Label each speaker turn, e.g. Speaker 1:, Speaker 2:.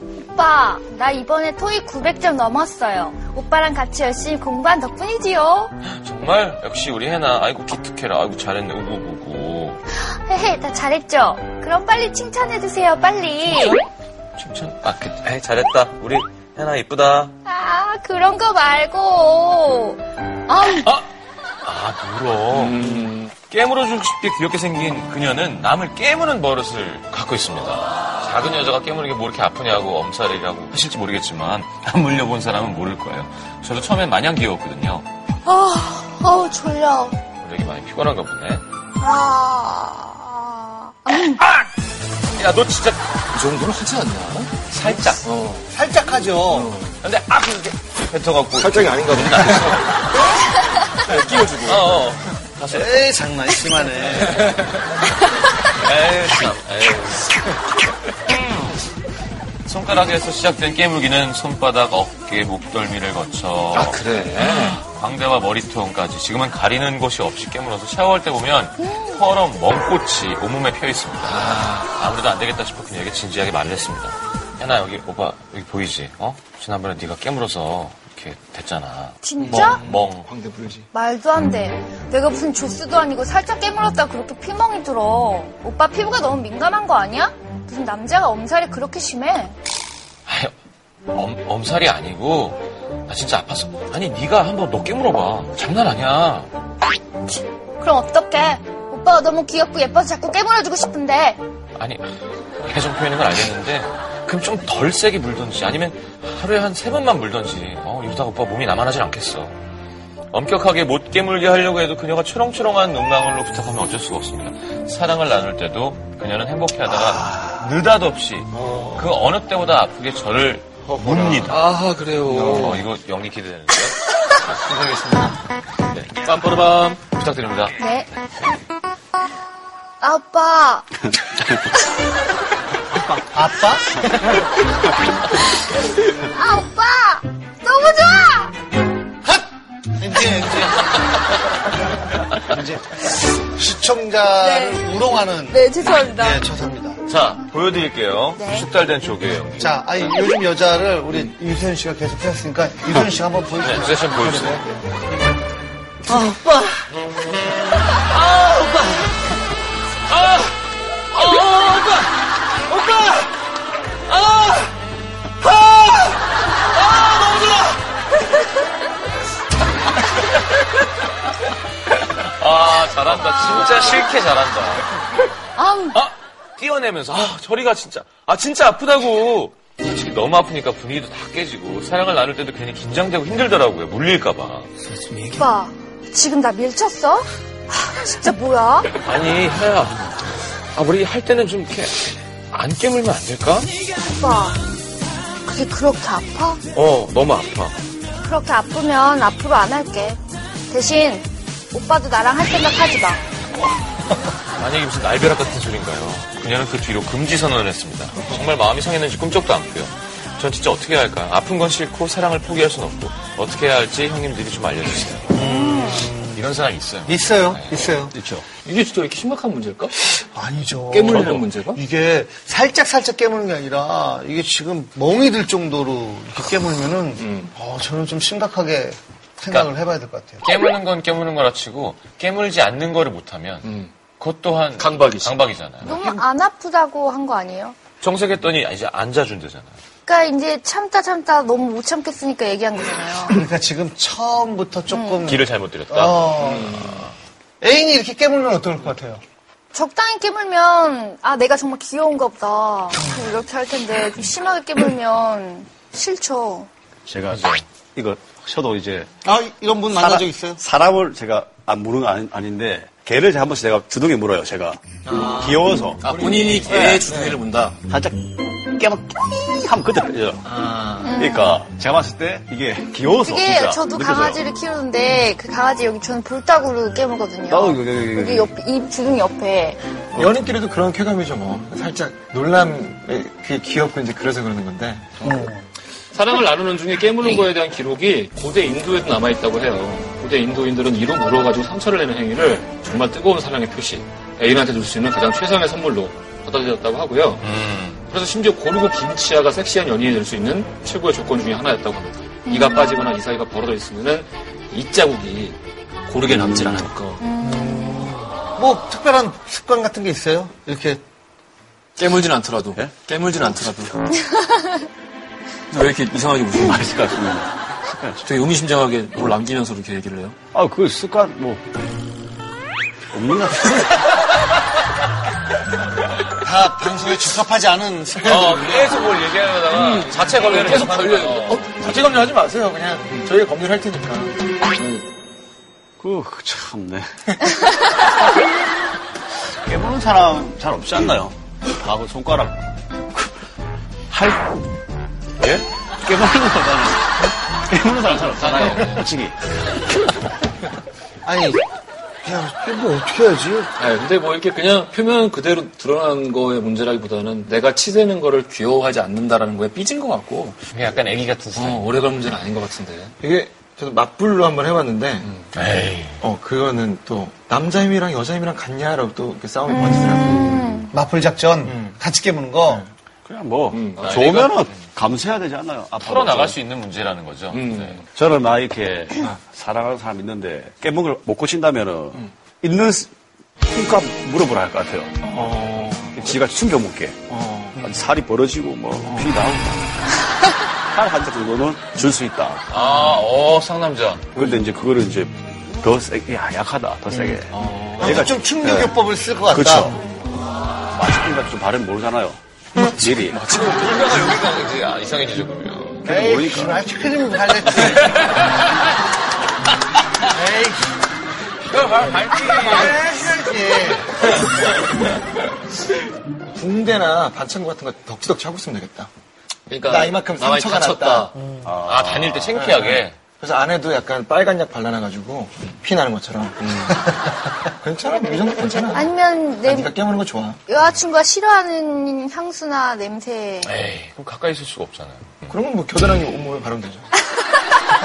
Speaker 1: 오빠, 나 이번에 토익 900점 넘었어요. 오빠랑 같이 열심히 공부한 덕분이지요.
Speaker 2: 정말? 역시 우리 혜나. 아이고, 기특해라. 아이고, 잘했네. 우구구구.
Speaker 1: 헤헤, 나 잘했죠? 그럼 빨리 칭찬해주세요, 빨리.
Speaker 2: 칭찬. 아, 그, 에이, 잘했다. 우리 혜나 이쁘다.
Speaker 1: 아, 그런 거 말고. 아,
Speaker 2: 아, 물어. 깨물어주고 싶게 귀엽게 생긴 그녀는 남을 깨무는 버릇을 갖고 있습니다. 작은 여자가 깨무는 게 뭐 이렇게 아프냐고 엄살이라고 하실지 모르겠지만 안 물려본 사람은 모를 거예요. 저도 처음엔 마냥 귀여웠거든요.
Speaker 1: 아, 아우, 졸려.
Speaker 2: 되게 많이 피곤한가 보네.
Speaker 1: 아,
Speaker 2: 야, 너 진짜 이 정도는 하지 않나? 살짝.
Speaker 3: 살짝 하죠.
Speaker 2: 근데 아, 이렇게 뱉어갖고.
Speaker 4: 살짝이 아닌가 보다.
Speaker 2: 끼워주고. 어, 어.
Speaker 3: 에이, 장난 심하네.
Speaker 2: 에이, 참. 에이. 손가락에서 시작된 깨물기는 손바닥, 어깨, 목덜미를 거쳐
Speaker 4: 아, 그래.
Speaker 2: 광대와 머리통까지 지금은 가리는 곳이 없이 깨물어서 샤워할 때 보면 퍼런 멍꽃이 온몸에 펴 있습니다. 아무래도 안 되겠다 싶어 그녀에게 진지하게 말을 했습니다. 혜나 여기 오빠 여기 보이지? 어? 지난번에 네가 깨물어서 이렇게 됐잖아.
Speaker 1: 진짜?
Speaker 2: 멍. 멍.
Speaker 4: 광대 부르지.
Speaker 1: 말도 안 돼. 내가 무슨 조스도 아니고 살짝 깨물었다 그렇게 피멍이 들어. 오빠 피부가 너무 민감한 거 아니야? 무슨 남자가 엄살이 그렇게 심해?
Speaker 2: 아니, 엄, 엄살이 아니고 나 진짜 아팠어. 아니 네가 한번 너 깨물어봐. 장난 아니야.
Speaker 1: 그럼 어떡해? 오빠가 너무 귀엽고 예뻐서 자꾸 깨물어주고 싶은데
Speaker 2: 아니 애정 표현인 건 알겠는데 그럼 좀 덜 세게 물던지 아니면 하루에 한 세 번만 물던지 어, 이러다가 오빠 몸이 남아나질 않겠어 엄격하게 못 깨물게 하려고 해도 그녀가 초롱초롱한 눈망울로 부탁하면 어쩔 수가 없습니다 사랑을 나눌 때도 그녀는 행복해하다가 느닷없이 그 어느 때보다 아프게 저를 뭡니다.
Speaker 4: 아, 그래요.
Speaker 2: 어, 이거 영리 기대되는데요? 죄송했습니다 네, 빰빠르밤 부탁드립니다
Speaker 1: 네. 아빠,
Speaker 3: 아빠?
Speaker 1: 아 오빠, 너무 좋아.
Speaker 3: 이제, 이제. 이제 시청자를 우롱하는.
Speaker 1: 네 죄송합니다.
Speaker 3: 네, 처사입니다.
Speaker 2: 자 보여드릴게요
Speaker 1: 네.
Speaker 2: 10달 된 조개예요
Speaker 3: 자, 아니, 요즘 여자를 우리 유소연 씨가 계속 했으니까 유소연 씨가 한번 보여주세요.
Speaker 2: 네, 세션 보여주세요.
Speaker 3: 아, 오빠.
Speaker 2: 아 잘한다 진짜 싫게 잘한다
Speaker 1: 아우,
Speaker 2: 아! 뛰어내면서, 아, 저리가 진짜. 아, 진짜 아프다고! 솔직히 너무 아프니까 분위기도 다 깨지고, 사랑을 나눌 때도 괜히 긴장되고 힘들더라고요. 물릴까봐.
Speaker 1: 오빠, 지금 나 밀쳤어? 하, 진짜 뭐야?
Speaker 2: 아니, 혜야. 아, 우리 할 때는 좀 이렇게, 안 깨물면 안 될까?
Speaker 1: 오빠, 그게 그렇게 아파?
Speaker 2: 어, 너무 아파.
Speaker 1: 그렇게 아프면 앞으로 안 할게. 대신 오빠도 나랑 할 생각 하지 마.
Speaker 2: 아니, 이게 무슨 날벼락 같은 소린가요? 그녀는 그 뒤로 금지 선언을 했습니다. 정말 마음이 상했는지 꿈쩍도 않고요. 전 진짜 어떻게 해야 할까? 아픈 건 싫고, 사랑을 포기할 순 없고, 어떻게 해야 할지 형님들이 좀 알려주세요. 이런 사람이 있어요.
Speaker 3: 있어요, 있어요.
Speaker 2: 그렇죠.
Speaker 4: 있죠. 이게 진짜 이렇게 심각한 문제일까?
Speaker 3: 아니죠.
Speaker 4: 깨물리는 문제가?
Speaker 3: 이게 살짝 살짝 깨무는 게 아니라 이게 지금 멍이 들 정도로 이렇게 깨물면은
Speaker 4: 음.
Speaker 3: 어, 저는 좀 심각하게 생각을 해봐야 될 것 같아요.
Speaker 2: 깨무는 건 깨무는 거라 치고 깨물지 않는 거를 못하면 그것 또한 음.
Speaker 4: 강박이지.
Speaker 2: 강박이잖아요.
Speaker 1: 너무 안 아프다고 한 거 아니에요?
Speaker 2: 정색했더니 이제 앉아준대잖아.
Speaker 1: 그러니까 이제 참다 참다 너무 못 참겠으니까 얘기한 거잖아요.
Speaker 3: 그러니까 지금 처음부터 조금
Speaker 2: 길을 잘못 들였다.
Speaker 3: 어, 애인이 이렇게 깨물면 어떨 것 같아요?
Speaker 1: 적당히 깨물면 아 내가 정말 귀여운가 보다 이렇게 할 텐데 좀 심하게 깨물면 싫죠.
Speaker 5: 제가 이거 저도 이제
Speaker 3: 아 이런 분 네. 만난 적 있어요?
Speaker 5: 사람을 제가 안 무는 건 아닌- 아닌데 개를 한 번씩 제가 주둥이 물어요. 제가
Speaker 3: 아.
Speaker 5: 귀여워서
Speaker 4: 아, 본인이 개의 주둥이를 문다.
Speaker 5: 살짝 깨막 끼 하면 그때 요
Speaker 3: 아.
Speaker 5: 그러니까 제가 봤을 때 이게 귀여워서
Speaker 1: 그게
Speaker 5: 진짜
Speaker 1: 저도
Speaker 5: 느껴져요.
Speaker 1: 강아지를 키우는데 그 강아지 여기 저는 볼따구로 깨물거든요.
Speaker 5: 나도 이거, 이거, 이거.
Speaker 1: 어, 여기 옆, 입 주둥이 옆에
Speaker 4: 그렇죠.
Speaker 6: 연인끼리도 그런
Speaker 3: 그
Speaker 6: 쾌감이죠 뭐 살짝 놀람 그게 귀엽고 이제 그래서 그러는 건데
Speaker 4: 사랑을 나누는 중에 깨무는 거에 대한 기록이 고대 인도에도 남아있다고 해요. 고대 인도인들은 이로 물어가지고 상처를 내는 행위를 정말 뜨거운 사랑의 표시, 애인한테 줄 수 있는 가장 최상의 선물로 받아들였다고 하고요.
Speaker 2: 음.
Speaker 4: 그래서 심지어 고르고 김치아가 섹시한 연인이 될 수 있는 최고의 조건 중에 하나였다고 합니다. 이가 빠지거나 이 사이가 벌어져 있으면은 이 자국이 고르게 남질 어. 않을 거.
Speaker 3: 뭐 특별한 습관 같은 게 있어요? 이렇게
Speaker 4: 깨물진 않더라도.
Speaker 5: 예?
Speaker 4: 깨물진 않더라도. 왜 이렇게 이상하게 무슨 말이
Speaker 5: 아실 것 같습니다.
Speaker 4: 되게 의미심장하게 뭘 남기면서 이렇게 얘기를 해요?
Speaker 5: 아, 그 습관, 뭐. 없는 것 같아요.
Speaker 3: 다 방송에 적합하지 않은 습관.
Speaker 2: 어, 계속 뭘 얘기하려다가
Speaker 4: 음,
Speaker 2: 자체 검열을
Speaker 4: 계속
Speaker 2: 하는
Speaker 4: 걸려요.
Speaker 2: 거예요.
Speaker 4: 어, 자체 검열하지 마세요. 그냥 저희가 검열할 테니까.
Speaker 5: 그, 참네. 깨보는 사람 잘 없지 않나요? 하고 손가락. 할, 예? 깨보는 거잖아요. 깨보는 사람 잘 없잖아요. 솔직히.
Speaker 3: 아니, 야, 뭐 어떻게 해야지?
Speaker 4: 네, 근데 뭐 이렇게 그냥 표면 그대로 드러난 거의 문제라기보다는 내가 치대는 거를 귀여워하지 않는다라는 거에 삐진 것 같고
Speaker 2: 그게 약간 애기 같은
Speaker 4: 어,
Speaker 2: 스타일.
Speaker 4: 오래갈 문제는 아닌 것 같은데
Speaker 6: 이게 저도 맞불로 한번 해봤는데
Speaker 2: 에이.
Speaker 6: 어 그거는 또 남자 힘이랑 여자 힘이랑 같냐라고 또 이렇게 싸움이 벌어지더라고요.
Speaker 3: 마플 작전
Speaker 4: 음.
Speaker 3: 같이 깨무는 거.
Speaker 5: 그냥 뭐,
Speaker 4: 아,
Speaker 5: 좋으면은 감수해야 되지 않나요? 앞으로.
Speaker 2: 풀어나갈 수 있는 문제라는 거죠.
Speaker 4: 음.
Speaker 2: 네.
Speaker 5: 저는 막 이렇게 사랑하는 사람 있는데 깨먹을 못 고친다면은 있는 스- 힘값 물어보라 할 것 같아요. 지가 숨겨 먹게. 살이 벌어지고 뭐 피 나오고. 살 한 자 정도는 줄 수 있다.
Speaker 2: 아, 어, 상남자.
Speaker 5: 그런데 이제 그거를 이제 더 세게 야, 약하다. 더 세게.
Speaker 3: 얘가 좀 충격요법을 쓸 것 같다.
Speaker 5: 그렇죠. 마취기가 좀 발음 모르잖아요. 일이.
Speaker 2: 불가가 여기가 이제 아, 이상해지죠, 그러면.
Speaker 3: 에이,
Speaker 5: 모르니까.
Speaker 3: 무슨 아이스크림 발레트. 에이,
Speaker 2: 그럼 밝히.
Speaker 3: 해야지.
Speaker 6: 붕대나 반창고 같은 거 덕지덕지 하고 있으면 되겠다.
Speaker 4: 그러니까
Speaker 6: 나 이만큼
Speaker 4: 나만이
Speaker 6: 상처가
Speaker 4: 다쳤다.
Speaker 6: 났다.
Speaker 2: 아, 다닐 때
Speaker 4: 네.
Speaker 2: 창피하게.
Speaker 6: 그래서 안에도 약간 빨간 약 발라놔가지고 피 나는 것처럼. 괜찮아, 뭐 이 정도 괜찮아.
Speaker 1: 아니면 그
Speaker 6: 아,
Speaker 1: 내
Speaker 6: 네가 깨무는 거 좋아.
Speaker 1: 여자친구가 싫어하는 향수나 냄새.
Speaker 2: 에이, 그럼 가까이 있을 수가 없잖아요.
Speaker 4: 음.
Speaker 6: 그러면 뭐 겨드랑이 온몸에 바르면 되죠.